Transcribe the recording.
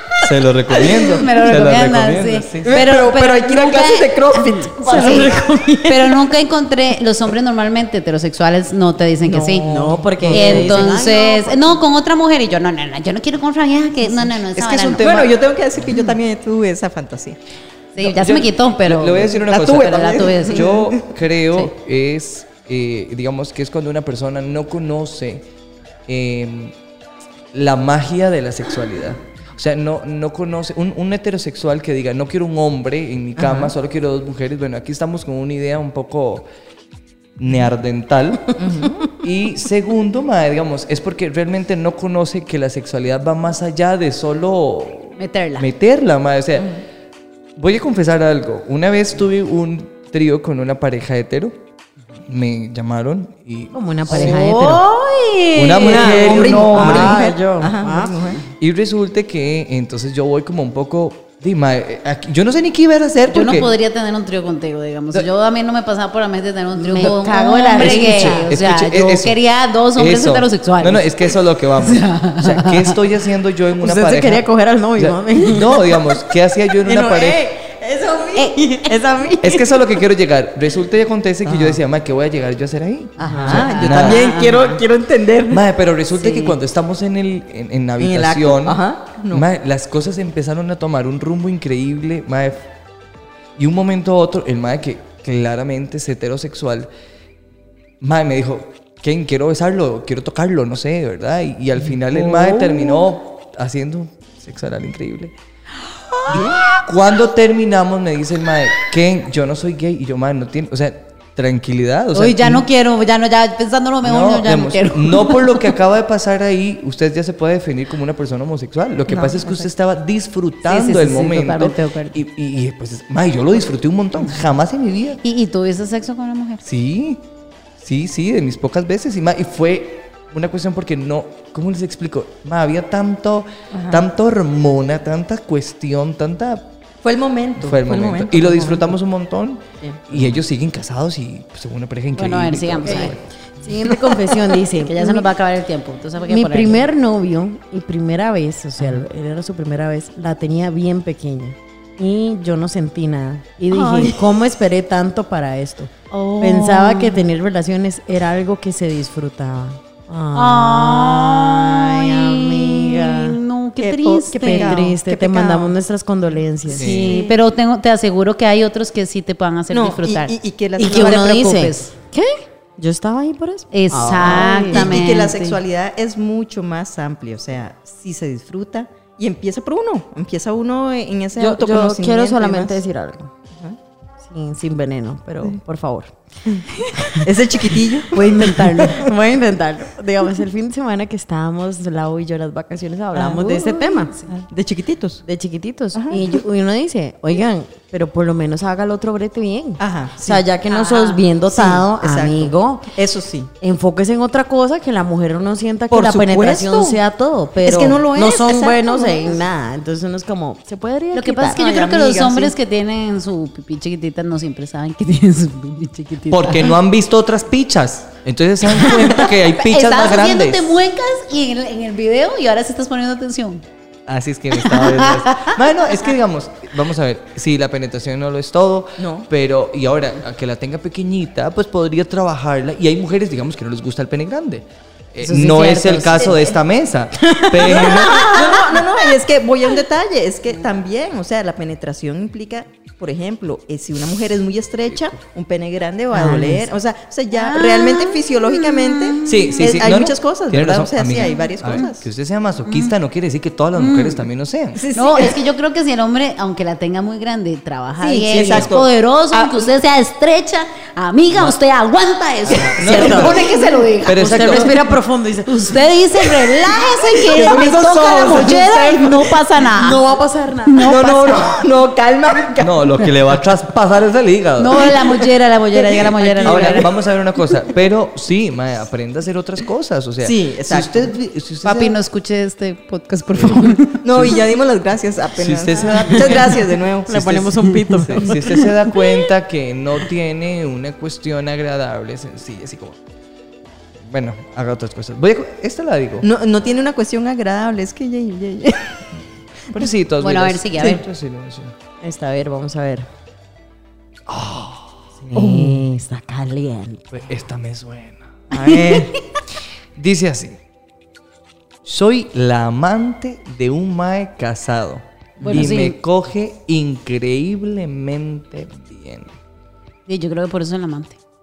Se lo recomiendo. Me lo se recomiendan, sí. sí. Pero, pero hay que ir a nunca- clases de CrossFit. Sí, Pero nunca encontré, los hombres normalmente heterosexuales no te dicen que sí. no, porque Entonces, no, con otra mujer y yo, no, no, no, yo no quiero con otra vieja que, no, no, no, esa Es que es vara un no. tema- Bueno, yo tengo que decir que yo también tuve esa fantasía. Sí, ya se Yo- me quitó, pero. Le voy a decir una la cosa. tuve pero la también. tuve, sí. Yo creo es, eh, digamos que es cuando una persona no conoce eh, la magia de la sexualidad. O sea, no, no conoce, un, un heterosexual que diga, no quiero un hombre en mi cama, solo quiero dos mujeres. Bueno, aquí estamos con una idea un poco neardental. Y segundo, mae, digamos, es porque realmente no conoce que la sexualidad va más allá de solo Meterla. meterla, madre. O sea, voy a confesar algo. Una vez tuve un trío con una pareja hetero. Me llamaron y. Como una pareja Sí. Oh, hetero. Una mujer y un hombre. Ah, yo. Ajá, Ah. hombre y mujer. Y resulta que entonces yo voy como un poco. di, mae, aquí- yo no sé ni qué iba a hacer. Yo no porque- podría tener un trío contigo, digamos. Yo a mí no me pasaba por la mente tener un trío Me con cago un en la hombre leche. gay. O sea, Escuche, yo e- eso. quería dos hombres Eso. heterosexuales. No, no, es que eso es lo que vamos. O sea, ¿qué estoy haciendo yo en una Usted se pareja? quería coger al novio, mami. No, digamos, ¿qué hacía yo en Y una no, pareja? "Eh, es a mí, eh, es a mí". Es que eso es lo que quiero llegar. Resulta y acontece que yo decía, ma, ¿qué voy a llegar yo a hacer ahí? Ajá, yo También quiero, quiero entender. Mae, pero resulta que cuando estamos en, el, en, en la En el acto, habitación, ajá, no. mae, las cosas empezaron a tomar un rumbo increíble, mae. f- Y un momento a otro, el mae que claramente es heterosexual, mae me dijo, Ken, quiero besarlo, quiero tocarlo, no sé, ¿verdad? Y, y al final el mae terminó haciendo sexo oral increíble. Y cuando terminamos me dice el mae, Ken, yo no soy gay. Y yo, mae, no tiene, o sea, tranquilidad. O sea, Uy, ya no quiero, ya no, ya pensándolo mejor, yo ya no digamos, quiero. no por lo que acaba de pasar ahí, usted ya se puede definir como una persona homosexual. Lo que pasa es que usted estaba disfrutando Sí, sí, sí, el sí, momento. totalmente de acuerdo. y, y, y, pues, mae, yo lo disfruté un montón. Jamás en mi vida. ¿Y, y tuviste sexo con una mujer? Sí, sí, sí, de mis pocas veces. Y, mae, y fue una cuestión porque no, ¿cómo les explico? Mae, había tanto, tanto hormona, tanta cuestión, tanta... Fue el momento. Fue el momento. y lo disfrutamos un montón. Y ellos siguen casados y pues, son una pareja increíble. Bueno, a ver, y todo. sigamos. a ver. Siguiente confesión dice. Que ya se nos va a acabar el tiempo. Entonces, ¿para qué Mi ponerlo? primer novio y primera vez, o sea, él era su primera vez, la tenía bien pequeña. Y yo no sentí nada. Y dije, ¿cómo esperé tanto para esto? Oh. Pensaba que tener relaciones era algo que se disfrutaba. Ay, Ay, amiga. No, qué, Qué po- triste. qué Qué pecado, triste, qué te pecado. mandamos nuestras condolencias. Sí, pero tengo, te aseguro que hay otros que sí te pueden hacer No, y- disfrutar. y- y que la- Y No que te uno dice, preocupes. ¿qué? Yo estaba ahí por eso. Y- Exactamente. Y que la sexualidad es mucho más amplia, o sea, si se disfruta y empieza por uno, empieza uno en ese Yo, yo autoconocimiento. quiero y solamente más. decir algo. Sin, sin veneno, pero por favor. Ese chiquitillo. Voy a intentarlo, voy a intentarlo. Digamos, el fin de semana que estábamos, Lau y yo, las vacaciones, hablamos de ese Ah, uy, tema, De chiquititos. de chiquititos. Y yo- y uno dice, oigan, pero por lo menos haga el otro brete bien. Ajá, Ah, O sea, ya que no sos bien dotado, Sí, exacto. amigo, Eso sí. enfóquese en otra cosa que la mujer no sienta que Por la supuesto. penetración sea todo, pero Es que no lo es, son exacto, buenos no lo en es. nada. Entonces uno es como, se puede Lo que pasa es que yo Ay, creo que los amiga, hombres sí. que tienen su pipí chiquitita no siempre saben que tienen su pipí chiquitita. Porque no han visto otras pichas. Entonces se dan cuenta que hay pichas Estabas más grandes. haciéndote muecas y en el, en el video y ahora sí estás poniendo atención. Así es que me estaba viendo esto. Bueno, es que digamos, vamos a ver, si la penetración no lo es todo, No. pero y ahora, a que la tenga pequeñita, pues podría trabajarla. Y hay mujeres, digamos, que no les gusta el pene grande. Eh, Eso sí es no es cierto. el caso de esta mesa, pero No, no, no, no, y es que voy a un detalle, es que también, o sea, la penetración implica, por ejemplo, eh, si una mujer es muy estrecha, un pene grande va a doler, o sea, o sea Ah. ya realmente fisiológicamente sí, sí, eh, sí. hay no, no, muchas cosas, tiene ¿verdad? razón, o sea, sí, amiga. hay varias A ver, cosas. Que usted sea masoquista no quiere decir que todas las mujeres también lo sean. Sí, sí. No, es que yo creo que si el hombre, aunque la tenga muy grande, trabaja Sí, bien, sí, es exacto. poderoso, Ah. aunque usted sea estrecha, amiga, usted aguanta eso. se no. supone que se lo diga. Pero Usted exacto. respira profundo y dice, Usted dice, relájese, que ella me esos toca la ojos, mollera y no pasa nada. no va a pasar nada. No, no, no, no, calma. calma. No, lo que le va a traspasar es el hígado. No, la mollera, la mollera, llega la mollera. la Ahora, mollera. vamos a ver una cosa, pero sí, mae, aprenda a hacer otras cosas, o sea, Sí, exacto. si usted, vi- si usted Papi, se- no escuche este podcast, por favor. No, y ya dimos las gracias apenas. Ah, Si usted se da- Muchas gracias de nuevo. Si usted- un pito. si- Si usted se da cuenta que no tiene una cuestión agradable, sencilla, así como. Bueno, haga otras cosas. Voy a co- esta la digo. Mm. No, no tiene una cuestión agradable, es que ya, ya- ya. Pero sí, todos Bueno, a ver, sigue, sí, pues a ver. sí, sí, sí. Está, a ver, vamos a ver. Oh. Eh, Está caliente. Pues, Esta me suena. Dice así: Soy la amante de un mae casado. Bueno, y sí. me coge increíblemente bien. Y yo creo que por eso es el amante.